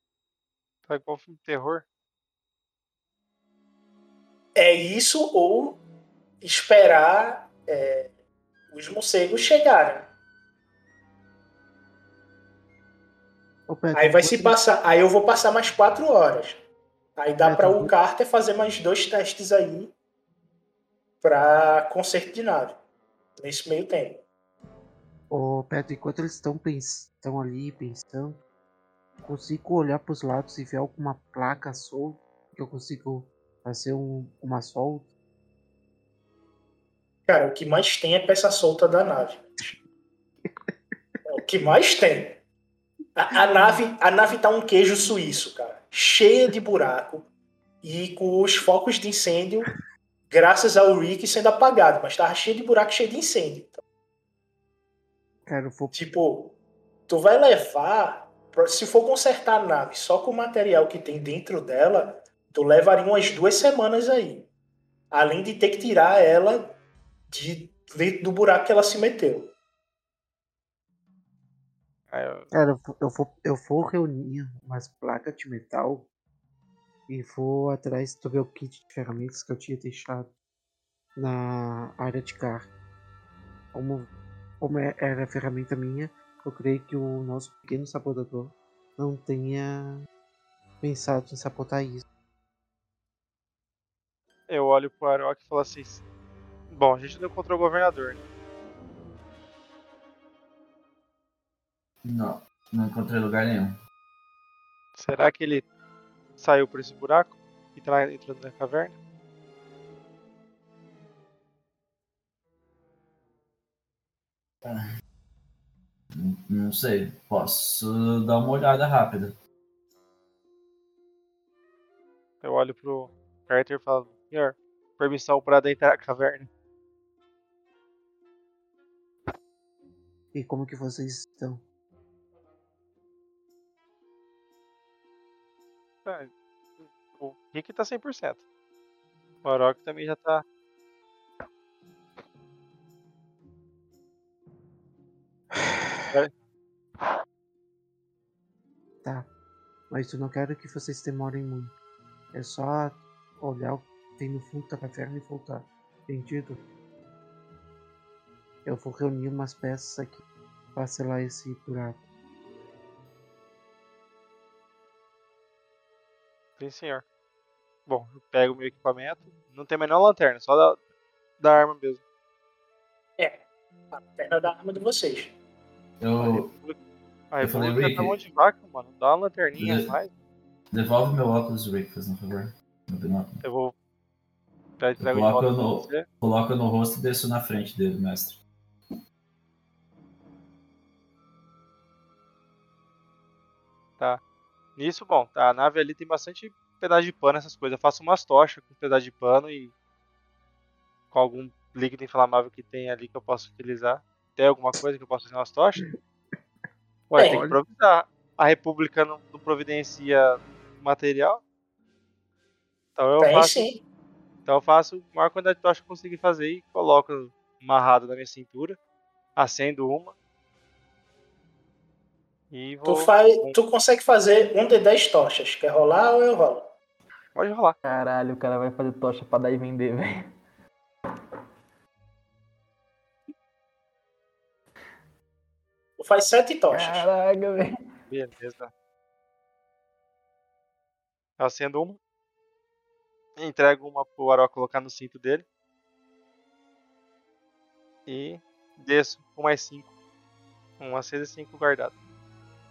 Tá igual filme de terror. É isso ou esperar é, os morcegos chegarem. Aí vai se passar. Aí eu vou passar mais quatro horas. Aí dá para o. Carter fazer mais dois testes aí para conserto de nave. Nesse meio tempo. Ô, Petro, enquanto eles estão pens... estão ali pensando, consigo olhar pros lados e ver alguma placa solta que eu consigo fazer um... uma solta. Cara, o que mais tem é peça solta da nave. O que mais tem. A, a nave, a nave tá um queijo suíço, cara. Cheia de buraco e com os focos de incêndio, graças ao Rick sendo apagado, mas tava cheio de buraco, cheio de incêndio. Cara, vou Tipo, tu vai levar, se for consertar a nave só com o material que tem dentro dela, tu levaria umas duas semanas aí. Além de ter que tirar ela de dentro do buraco que ela se meteu. Cara, eu vou, eu vou, eu vou reunir umas placas de metal e vou atrás do meu kit de ferramentas que eu tinha deixado na área de carro. Como, como é- era a ferramenta minha, eu creio que o nosso pequeno sabotador não tenha pensado em sabotar isso. Eu olho pro Arok e falo assim: Bom, a gente não encontrou o governador, né? Não, não encontrei lugar nenhum. Será que ele saiu por esse buraco e tá entrando na caverna? Não, não sei. Posso dar uma olhada rápida. Eu olho pro Carter e falo: Senhor, permissão para adentrar a caverna. E como que vocês estão? Ah, O Rick tá 100%. O Arok também já tá. Tá. Mas eu não quero que vocês demorem muito. É só olhar o tem no fundo da caverna e voltar. Entendido? Eu vou reunir umas peças aqui para selar esse buraco. Sim, senhor. Bom, eu pego o meu equipamento. Não tem a menor lanterna, só da, da arma mesmo. É, a perna da arma de vocês. Eu. A Eu falei, República tá mão de vaca, mano. Dá uma lanterninha a Beleza. mais. Devolve meu óculos, Rick, fazendo um favor. Eu vou. Já entrego de Coloca no- você. Coloca no rosto e desço na frente dele, mestre. Tá. Nisso, bom, tá, a nave ali tem bastante pedaço de pano, essas coisas. Eu faço umas tochas com pedaço de pano e com algum líquido inflamável que tem ali que eu posso utilizar. Tem alguma coisa que eu possa fazer umas tochas? Ué, Tem. tem que improvisar. A República não, não providencia material. Então eu Tem faço. sim. Então eu faço a maior quantidade de tocha que eu conseguir fazer e coloco amarrado na minha cintura. Acendo uma. E Tu, vou. faz, tu consegue fazer um de 10 tochas. Quer rolar ou eu rolo? Pode rolar. Caralho, o cara vai fazer tocha pra dar e vender, velho. Tu faz 7 tochas. Caraca, velho. Beleza. Acendo uma. Entrego uma pro Aró colocar no cinto dele. E desço com mais cinco. Um acesa e cinco guardado.